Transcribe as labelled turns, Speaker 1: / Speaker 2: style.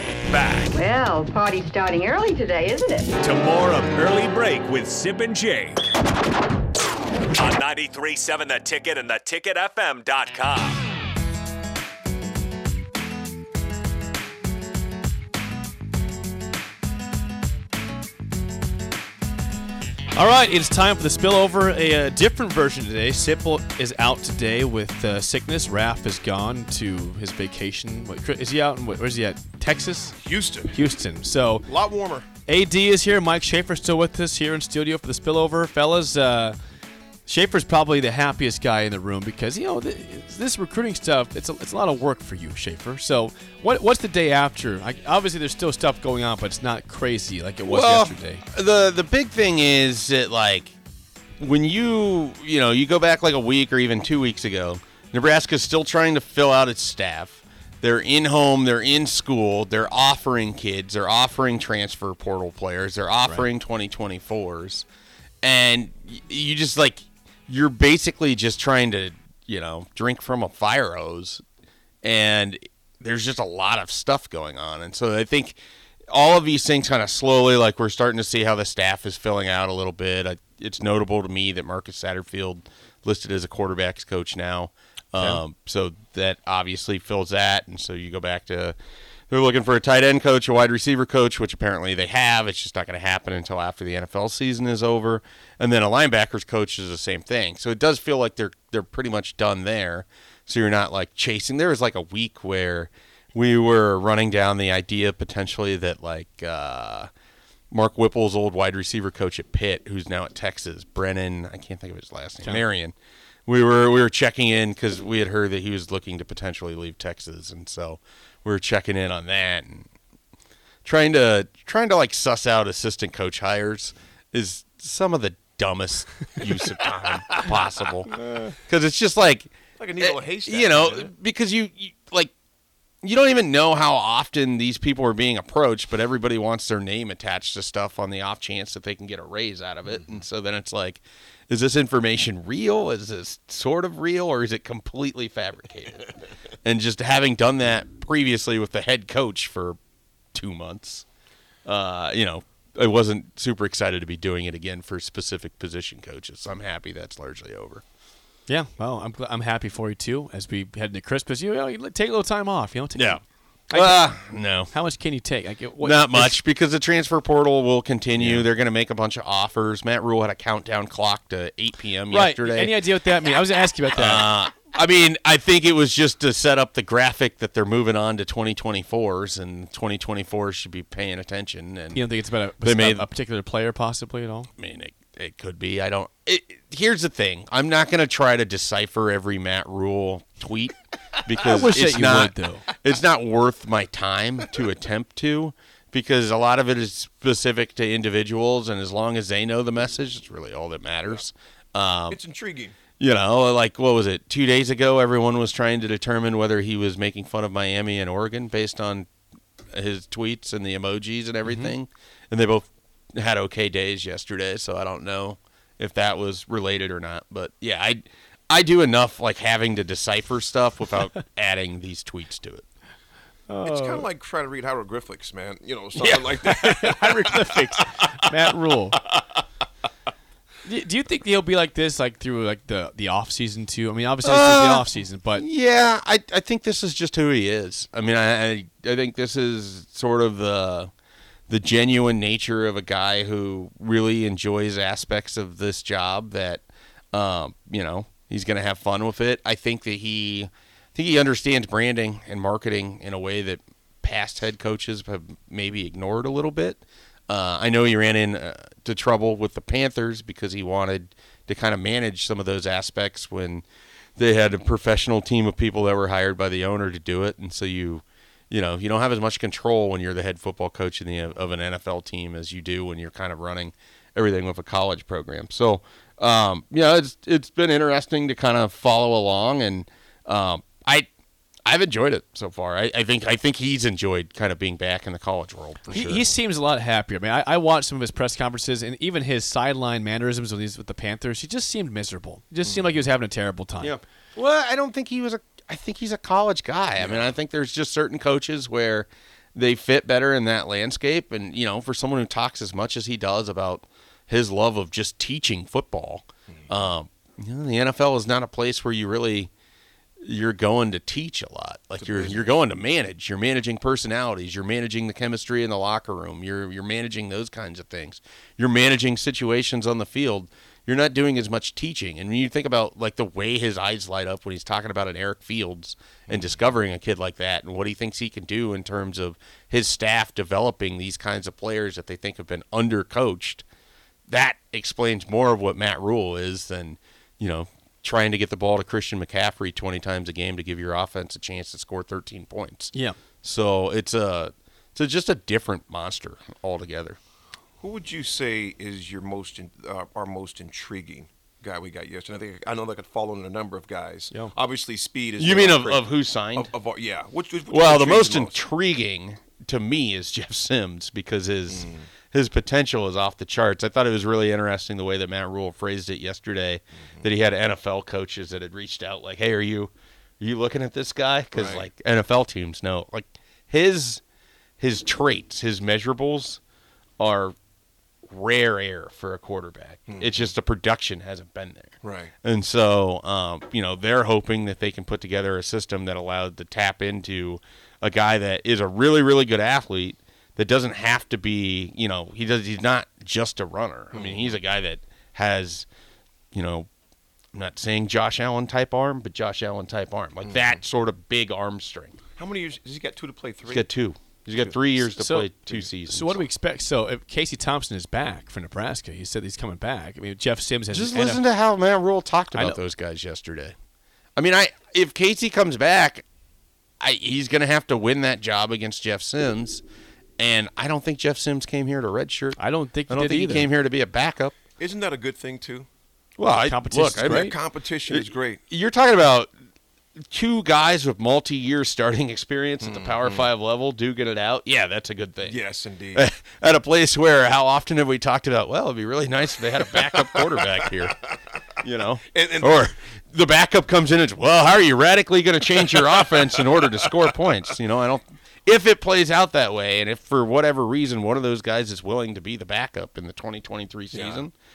Speaker 1: Back
Speaker 2: Well, party's starting early today, isn't it?
Speaker 1: to more of Early Break with Sip and Jake. On 93.7 The Ticket and theticketfm.com.
Speaker 3: All right, it's time for the spillover. A, uh different version today. Sipple is out today with uh, sickness. Raph is gone to his vacation. What, is he out? In, what, where's he at? Texas?
Speaker 4: Houston.
Speaker 3: Houston. So
Speaker 4: A lot warmer.
Speaker 3: AD is here. Mike Schaefer still with us here in studio for the spillover, fellas. Uh, Schaefer's probably the happiest guy in the room because you know th- this recruiting stuff. It's a, it's a lot of work for you, Schaefer. So what what's the day after? I, obviously, there's still stuff going on, but it's not crazy like it was
Speaker 5: well,
Speaker 3: yesterday.
Speaker 5: the the big thing is that like when you you know you go back like a week or even two weeks ago, Nebraska's still trying to fill out its staff. They're in home, they're in school, they're offering kids, they're offering transfer portal players, they're offering 2024s, and you just like you're basically just trying to you know drink from a fire hose and there's just a lot of stuff going on. And so I think all of these things kind of slowly, like we're starting to see how the staff is filling out a little bit. I, it's notable to me that Marcus Satterfield listed as a quarterbacks coach now. Um, so that obviously fills that. And so you go back to they're looking for a tight end coach, a wide receiver coach, which apparently they have. It's just not going to happen until after the NFL season is over. And then a linebackers coach is the same thing. So it does feel like they're they're pretty much done there. So you're not like chasing. There was like a week where we were running down the idea potentially that like uh, Mark Whipple's old wide receiver coach at Pitt, who's now at Texas, Brennan, I can't think of his last name, Marion. We were we were checking in because we had heard that he was looking to potentially leave Texas, and so we were checking in on that and trying to trying to like suss out assistant coach hires is some of the dumbest use of time possible. Because it's just like
Speaker 4: Like a needle in
Speaker 5: eh,
Speaker 4: haystack,
Speaker 5: you know,
Speaker 4: isn't
Speaker 5: because you, you like you don't even know how often these people are being approached, but everybody wants their name attached to stuff on the off chance that they can get a raise out of it. And so then it's like, is this information real? Is this sort of real, or is it completely fabricated? and just having done that previously with the head coach for two months, uh, you know, I wasn't super excited to be doing it again for specific position coaches. So I'm happy that's largely over.
Speaker 3: Yeah, well, I'm I'm happy for you too. As we head into Christmas, you know, you take a little time off. You know, take,
Speaker 5: Uh, no.
Speaker 3: How much can you take? Like, what,
Speaker 5: Not much because the transfer portal will continue. They're going to make a bunch of offers. Matt Rhule had a countdown clock to 8 p.m.
Speaker 3: Right.
Speaker 5: yesterday.
Speaker 3: Any idea what that means? I was gonna ask you about that.
Speaker 5: uh, I mean, I think it was just to set up the graphic that they're moving on to 2024s, and 2024s should be paying attention. And
Speaker 3: you don't think it's about a,
Speaker 5: They made-
Speaker 3: a particular player possibly at all?
Speaker 5: I mean, it, it could be. I don't. It, here's the thing. I'm not going to try to decipher every Matt Rhule tweet because
Speaker 3: wish
Speaker 5: it's
Speaker 3: that you
Speaker 5: not.
Speaker 3: would, though.
Speaker 5: It's not worth my time to attempt to because a lot of it is specific to individuals, and as long as they know the message, it's really all that matters. Um,
Speaker 4: It's intriguing.
Speaker 5: you know, like what was it? Two days ago, everyone was trying to determine whether he was making fun of Miami and Oregon based on his tweets and the emojis and everything, and they both had okay days yesterday. So I don't know if that was related or not. But yeah, I I do enough like having to decipher stuff without adding these tweets to it.
Speaker 4: It's kind of like trying to read hieroglyphics, man. You know, something like that.
Speaker 3: Hieroglyphics. Matt Rhule. Do do you think he'll be like this, like through like the the off season too? I mean, obviously it's just the
Speaker 5: Uh,
Speaker 3: off season, but
Speaker 5: Yeah, I I think this is just who he is. I mean, I I, I think this is sort of the the genuine nature of a guy who really enjoys aspects of this job that um, you know, he's going to have fun with it. I think that he I think he understands branding and marketing in a way that past head coaches have maybe ignored a little bit. Uh, I know he ran into to trouble with the Panthers because he wanted to kind of manage some of those aspects when they had a professional team of people that were hired by the owner to do it, and so you, you know, you don't have as much control when you're the head football coach in the, of an NFL team as you do when you're kind of running everything with a college program. So, um, you know, it's it's been interesting to kind of follow along, and um, I. I've enjoyed it so far. I, I think I think he's enjoyed kind of being back in the college world for
Speaker 3: he,
Speaker 5: sure.
Speaker 3: he seems a lot happier. I mean, I, I watched some of his press conferences and even his sideline mannerisms when he's with the Panthers. He just seemed miserable. He just seemed like he was having a terrible time.
Speaker 5: Yeah. Well, I don't think he was a. I think he's a college guy. I mean, I think there's just certain coaches where they fit better in that landscape, and you know, for someone who talks as much as he does about his love of just teaching football, um, you know, the NFL is not a place where you really you're going to teach a lot. Like you're you're going to manage. You're managing personalities. You're managing the chemistry in the locker room. You're you're managing those kinds of things. You're managing situations on the field. You're not doing as much teaching. And when you think about like the way his eyes light up when he's talking about an Eric Fields and discovering a kid like that and what he thinks he can do in terms of his staff developing these kinds of players that they think have been undercoached, that explains more of what Matt Rhule is than, you know, trying to get the ball to Christian McCaffrey 20 times a game to give your offense a chance to score 13 points.
Speaker 3: Yeah.
Speaker 5: So it's a it's a, just a different monster altogether.
Speaker 4: Who would you say is your most in, uh, our most intriguing guy we got yesterday? I think I know that could fall on a number of guys.
Speaker 3: Yeah.
Speaker 4: Obviously, speed is.
Speaker 5: You mean of, of who signed?
Speaker 4: Of, of yeah. Which, which, which
Speaker 5: well, the
Speaker 4: intrigues
Speaker 5: most intriguing to me is Jeff Sims because his his potential is off the charts. I thought it was really interesting the way that Matt Rhule phrased it yesterday. That he had NFL coaches that had reached out like, "Hey, are you are you looking at this guy?" Because
Speaker 4: Right.
Speaker 5: like NFL teams know like his his traits, his measurables are rare air for a quarterback. It's just the production hasn't been there.
Speaker 4: Right.
Speaker 5: And so, um, you know, they're hoping that they can put together a system that allowed to tap into a guy that is a really, really good athlete that doesn't have to be, you know, he does. He's not just a runner. I mean, mm-hmm. he's a guy that has, you know, I'm not saying Josh Allen type arm, but Josh Allen type arm, like mm-hmm. that sort of big arm strength.
Speaker 4: How many years has he got? Two to play. Three.
Speaker 5: He's got two. He's got three years to
Speaker 3: So-
Speaker 5: play two seasons.
Speaker 3: So what do we expect? So if Casey Thompson is back for Nebraska, he said he's coming back. I mean, Jeff Sims has
Speaker 5: Just
Speaker 3: an
Speaker 5: listen to how Matt Rhule talked about those guys yesterday. I mean, I if Casey comes back, I, he's going to have to win that job against Jeff Sims, and I don't think Jeff Sims came here to redshirt.
Speaker 3: I don't think
Speaker 5: I
Speaker 3: he
Speaker 5: don't
Speaker 3: did
Speaker 5: think
Speaker 3: either.
Speaker 5: he came here to be a backup.
Speaker 4: Isn't that a good thing too?
Speaker 5: Well, I,
Speaker 3: competition's
Speaker 5: look, I
Speaker 3: great.
Speaker 5: mean,
Speaker 4: Competition is great.
Speaker 5: you're talking about two guys with multi-year starting experience at the Power mm-hmm. Five level do get it out. Yeah, that's a good thing.
Speaker 4: Yes, indeed.
Speaker 5: at a place where how often have we talked about? Well, it'd be really nice if they had a backup quarterback here. You know,
Speaker 4: And- and-
Speaker 5: or the backup comes in and well, how are you radically going to change your offense in order to score points? You know, I don't. If it plays out that way, and if for whatever reason one of those guys is willing to be the backup in the 2023 season,